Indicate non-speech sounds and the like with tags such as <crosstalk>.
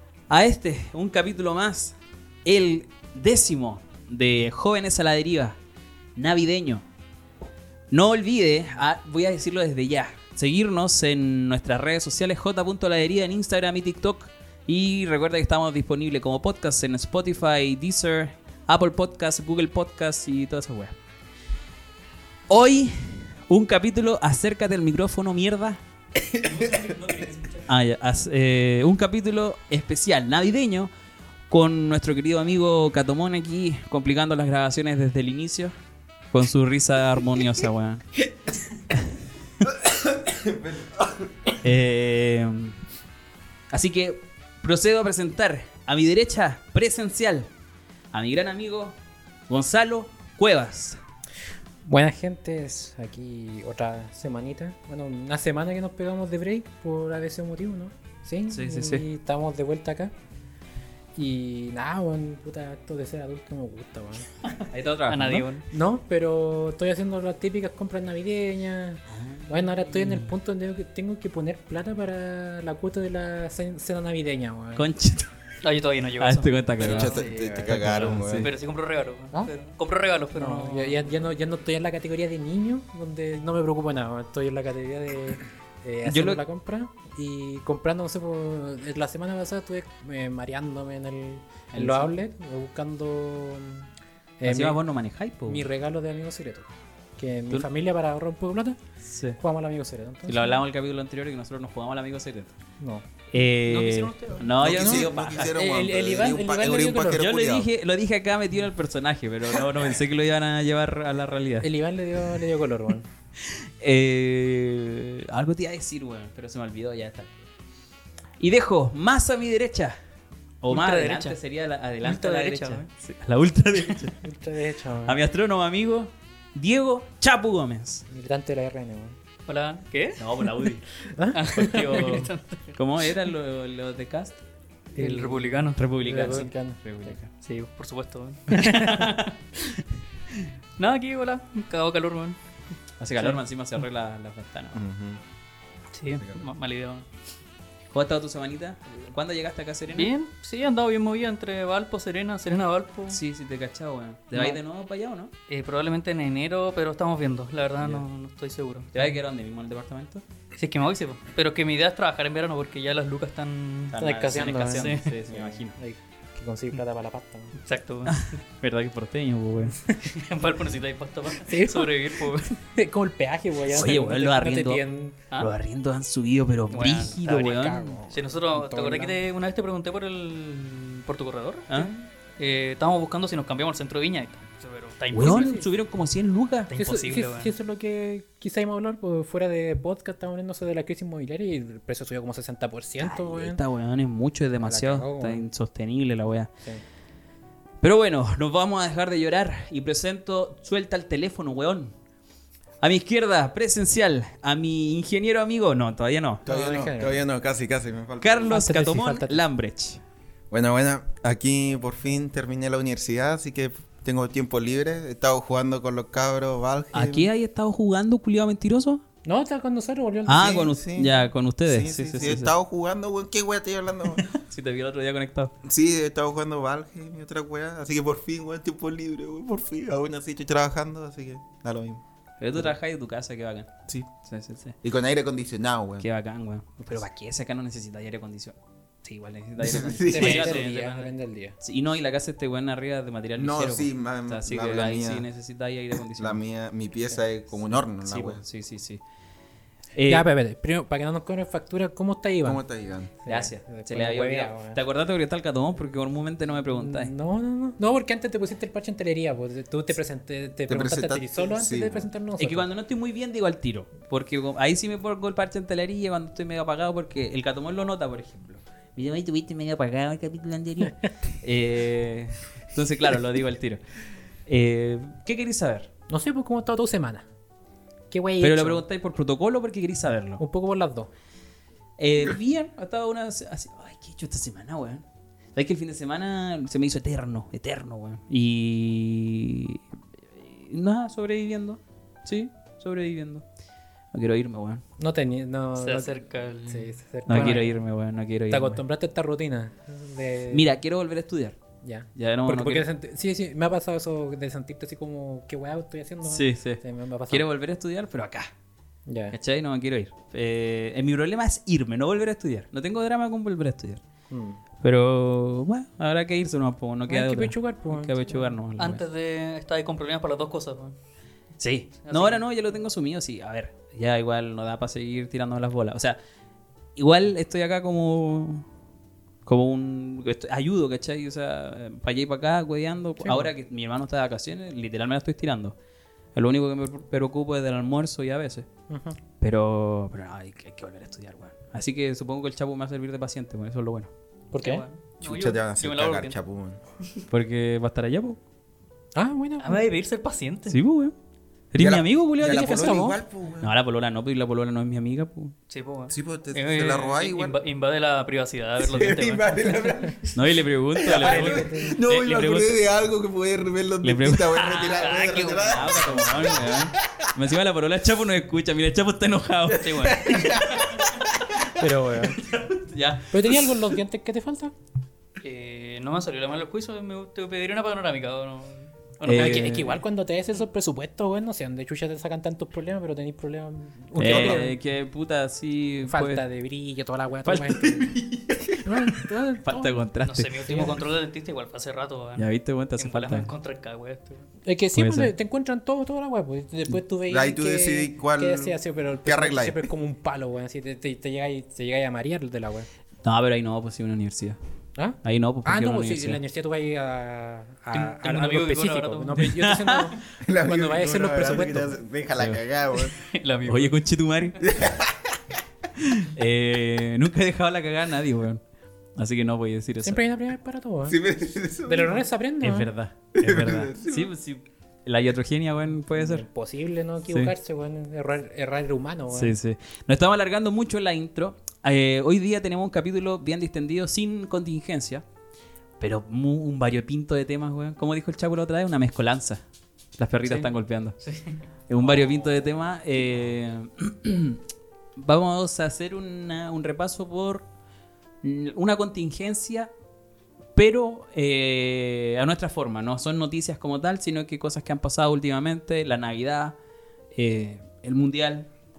a este, un capítulo más, el décimo de Jóvenes a la Deriva, navideño. No olvide, ah, voy a decirlo desde ya, seguirnos en nuestras redes sociales j.laderiva en Instagram y TikTok. Y recuerda que estamos disponibles como podcast en Spotify, Deezer, Apple Podcast, Google Podcast y todas esas weas. Hoy, un capítulo acerca del micrófono mierda. Ah, ya, as- eh, un capítulo especial navideño con nuestro querido amigo Catomón aquí complicando las grabaciones desde el inicio con su risa armoniosa, <coughs> weón. Eh, así que procedo a presentar a mi derecha presencial a mi gran amigo Gonzalo Cuevas. Buenas gentes, aquí otra semanita. Bueno, una semana que nos pegamos de break por ese motivo, ¿no? Sí, Sí, sí, sí. Y estamos de vuelta acá. Y nada, weón, puta, acto de ser adulto no me gusta, weón. Ahí está A nadie, weón. No, pero estoy haciendo las típicas compras navideñas. Bueno, ahora estoy en el punto donde tengo que- tengo que poner plata para la cuota de la ce- cena navideña, weón. Conchita. No, yo todavía no llego a Ah, eso. este weón está cagado. Chucha, te, te- te cagaron, Sí. weón. Pero sí compro regalos. weón. ¿Ah? Pero- compro regalos, pero No, no. ya, ya- ya no, ya no estoy en la categoría de niño, donde no me preocupa nada. weón. Estoy en la categoría de eh, hacer lo- la compra y comprando, no sé, por- la semana pasada estuve eh, mareándome en, el, en ¿En los sí? outlets buscando eh, Encima mi, vos no manejáis, po. mi regalo de amigo secreto. Que mi ¿Tú- familia, para ahorrar un poco de plata, Sí. jugamos al amigo secreto. Y Entonces, lo hablamos en el capítulo anterior que nosotros nos jugamos al amigo secreto. No. Eh, ¿No quisieron ustedes, weón? No, yo No no. Eh, quisieron, no quisieron, El- weón, el pero Iván- eres un el pa- Iván eres le dio un color. pajero Yo lo culiao. dije, lo dije acá metido en el personaje, pero no, no pensé que lo iban a llevar a la realidad. El Iván le dio, le dio <laughs> color, weón. Eh, algo te iba a decir, weón, pero se me olvidó ya está. Y dejo más a mi derecha. O más Ultraderecha. adelante sería la, adelante a la derecha. Ultraderecha, Sí, a la ultra derecha. Ultra derecha, <laughs> weón. a mi astrónomo amigo, Diego Chapu Gómez. Militante de la RN, weón. Hola. ¿Qué? No, por la UDI. ¿Ah? oh, ¿Cómo eran los los de cast? El republicano. Republicano. sí. Republicano. Republicano. Sí, por supuesto, weón. <laughs> Nada, aquí, hola. Cagado calor, weón. Hace calor, Sí. más encima se arregla las ventanas. Ujú. Sí, ma- mala idea, weón. ¿Cómo ha estado tu semanita? ¿Cuándo llegaste acá, Serena? Bien, sí, he andado bien movida entre Valpo, Serena, Serena, Valpo. Sí, sí, te he cachado, weón. ¿Te No. vas de nuevo para allá o no? Eh, probablemente en enero, pero estamos viendo. La verdad, no, no estoy seguro. ¿Te vas a quedar donde mismo en el departamento? Si es que me voy, sí, po. Pero que mi idea es trabajar en verano porque ya las lucas están. Están escaseando, Sí, ¿eh? sí, sí, me imagino. Hay que conseguir plata para la pasta, weón. <laughs> Exacto, Verdad que es porteño, pues, weón. <laughs> En Valpo necesitáis pasta para Sí, po. sobrevivir, po, weón. Es como el peaje, güey. Oye, weón, lo arriendo. arriendo. ¿Ah? Los arriendos han subido, pero Weón, brígido, está weón. Si nosotros, ¿te todo acuerdas que lado. te- una vez te pregunté por el por tu corredor? ¿Ah? Eh, estábamos buscando si nos cambiamos al centro de Viña. y tal. Pero está imposible. Weón, subieron como 100 lucas. Está imposible, eso, weón. eso es lo que quizá íbamos a hablar, pues, fuera de podcast, estamos hablando de la crisis inmobiliaria y el precio subió como 60%, weón. Esta weón es mucho, es demasiado. cagó, está weón. insostenible la weá. Sí. Pero bueno, nos vamos a dejar de llorar y presento, suelta el teléfono, weón. A mi izquierda, presencial, a mi ingeniero amigo, no, todavía no. No, Todavía no, déjalo. todavía no, casi, casi, me falta. Carlos Falta tú, sí, Catomón falta tú. Lambrecht. Bueno, bueno, aquí por fin terminé la universidad, así que tengo tiempo libre. He estado jugando con los cabros, Valheim. ¿Aquí hay estado jugando, culiado mentiroso? No, está con nosotros, volvió al- Ah, Sí, con us- sí. ya, con ustedes. Sí, sí, sí, he estado jugando, weón. ¿Qué weá estoy hablando? weón? <laughs> Sí, te vi el otro día conectado. sí, he estado jugando Valheim y otra weá. Así que por fin, weón, tiempo libre, weón, por fin. Aún así estoy trabajando, así que da lo mismo. Pero tú trabajas en tu casa, qué bacán. Sí. Sí, sí, Pues sí. Y con aire acondicionado, weón. Qué bacán, weón. Pero ¿para qué? Si acá no necesitas aire acondicionado. Sí, igual necesitas aire <laughs> Sí. acondicionado. Depende del sí, sí, día, sí. depende del día. Sí, y no, y la casa este weón arriba es de material No, ligero. sí, po. ma- O sea, Así la- que la ahí mía. sí necesitas aire La acondicionado. mía, mi pieza es como un horno, la sí, po, weá. sí, sí, sí. Eh, ya, espérate, primero, para que no nos cobren factura, ¿cómo está Iván? ¿Cómo estás, Iván? Gracias. Después Se le nos había huevea, olvidado. eh. weón. ¿Te acordaste que está el catomón? Porque por un momento no me preguntáis. No, no, no. No, porque antes te pusiste el parche en telería, pues tú te, presenté, te, preguntaste a ti presentaste, solo antes sí. de presentarnos Es nosotros. que cuando no estoy muy bien digo al tiro. Porque como- ahí sí me pongo el parche en telería cuando estoy medio apagado. Porque el catomón lo nota, por ejemplo. Y yo, "Ay, tuviste medio apagado el capítulo anterior. Eh, entonces, claro, lo digo al tiro. Eh, ¿Qué queréis saber? No sé, pues, ¿cómo ha estado tu semana? Qué wey. Pero lo preguntáis por protocolo porque queréis saberlo. Un poco por las dos. Eh, bien, ha estado una. se- Así, ay, qué he hecho esta semana, weón. Sabes que el fin de semana se me hizo eterno, eterno, weón. Y. y Nada, sobreviviendo. Sí, sobreviviendo. No quiero irme, weón. No tenía. No, Se no- acerca el... Sí, se acerca. No Bueno, quiero irme, weón. No quiero Te irme. acostumbraste a esta rutina. De... Mira, quiero volver a estudiar. Ya. Ya no, Porque, no porque quiero... senti- Sí, sí, me ha pasado eso de sentirte así como, qué weá estoy haciendo. Sí, sí. me, me ha pasado. Quiero volver a estudiar, pero acá. Ya. ¿Cachai? No me quiero ir. Eh, eh, mi problema es irme, no volver a estudiar. No tengo drama con volver a estudiar. Mm. Pero, bueno, habrá que irse nomás, po, no queda Hay de que otra. pechugar, Hay pues. que apechugar nomás, la Antes de... Estaba ahí con problemas para las dos cosas. weón. ¿Eh? Sí. Así No, ahora que- no, ya lo tengo asumido, sí. A ver, ya igual no da para seguir tirando las bolas. O sea, igual estoy acá como. Como un. esto- ayudo, ¿cachai? O sea, para allá y para acá, cuedeando. Ahora que mi hermano está de vacaciones, literal me la estoy tirando. Lo único que me preocupo es del almuerzo y a veces. Ujú. Pero, pero no, hay, que- hay que volver a estudiar, weón. Así que supongo que el chapo me va a servir de paciente, bueno, eso es lo bueno. ¿Por qué? weón. No, Chucha, yo- te van a yo hacer me lavo los cagar, dientes. chapú. Porque va a estar allá, pues. Ah, bueno. Ah, me debe ir ser paciente. Sí, pues, weón. ¿Eres Ya mi la- amigo, ya Julián? la ¿Tienes que polola hacer vos? igual, pues, weón. No, la polola no, pues la polola no es mi amiga, pues. Sí, po, weón. Sí, pues te, Eh, te la robás inv- igual. Invade la privacidad <laughs> a ver los dientes, weón. Invade la- No, y le pregunto, le <laughs> Ay, pregunto. no, Le- no, le me pregunto- acordé de algo que puede ver los Le dientitas, pregunto- voy a retirar, voy a qué retirar. Ah, pues, weón, weón. Me encima la polola Chapo no escucha. Mira, el Chapo está enojado. Sí, weón. <laughs> Pero, weón. Ya. ¿Pero tenía algo en los dientes que te falta? Eh, no me salió la mano el juicio, me, te pediría una panorámica. ¿o no? ¿O no? Eh, Es, que, es que igual cuando te haces esos presupuestos, weón, no sé dónde chucha te sacan tantos problemas, pero tenéis problemas. Un Eh, que puta, sí. falta pues, de brillo, toda la Ah, weá. Falta de brillo. falta de No sé, contraste. mi último control de dentista igual fue hace rato. weón. Ya viste, weón, te hace En bolas Me falta. encontré este. acá, weón, esto. Es que sí, Puede pues, ser. le- te encuentran todo, toda la weá. Pues. Después tú veis. Ahí tú que- decidís cuál- que se hace, pero el qué arregláis. Siempre es como un palo, weón. Así te, te, te llegáis te llegáis a marear de la weá. No, pero ahí no, pues sí, una universidad. ¿Ah? Ahí no, pues Ah, porque no, una pues sí, en la universidad. universidad tú vas a ir a, a, Tengo- a tengo un algo amigo que cobra específico. barato. No, pero yo te <laughs> haciendo <laughs> La cuando amiga vayas a hacer los que te presupuestos. hace- Déjala cagar, weón. <laughs> El amigo. Oye, conchetumare. <laughs> eh, nunca he dejado la cagada a nadie, weón. Así que no voy a decir eso. Siempre hay una primera vez para todo. ¿eh? Sí, me dice eso. De los errores se aprende. Es ¿eh? verdad, es verdad. Sí, pues sí. La iatrogenia, weón, puede ser. Imposible no equivocarse, weón. Errar, errar el humano, weón. Sí, sí. Nos estamos alargando mucho en la intro. Eh, hoy día tenemos un capítulo bien distendido, sin contingencia, pero mu- un variopinto de temas, weón. Como dijo el Chapo la otra vez, una mezcolanza. Las perritas Sí. están golpeando. Sí. Oh. Es Un variopinto de temas. eh, <clears throat> vamos a hacer una- un repaso por mm, una contingencia, pero eh, a nuestra forma. No son noticias como tal, sino que cosas que han pasado últimamente, la Navidad, eh, el Mundial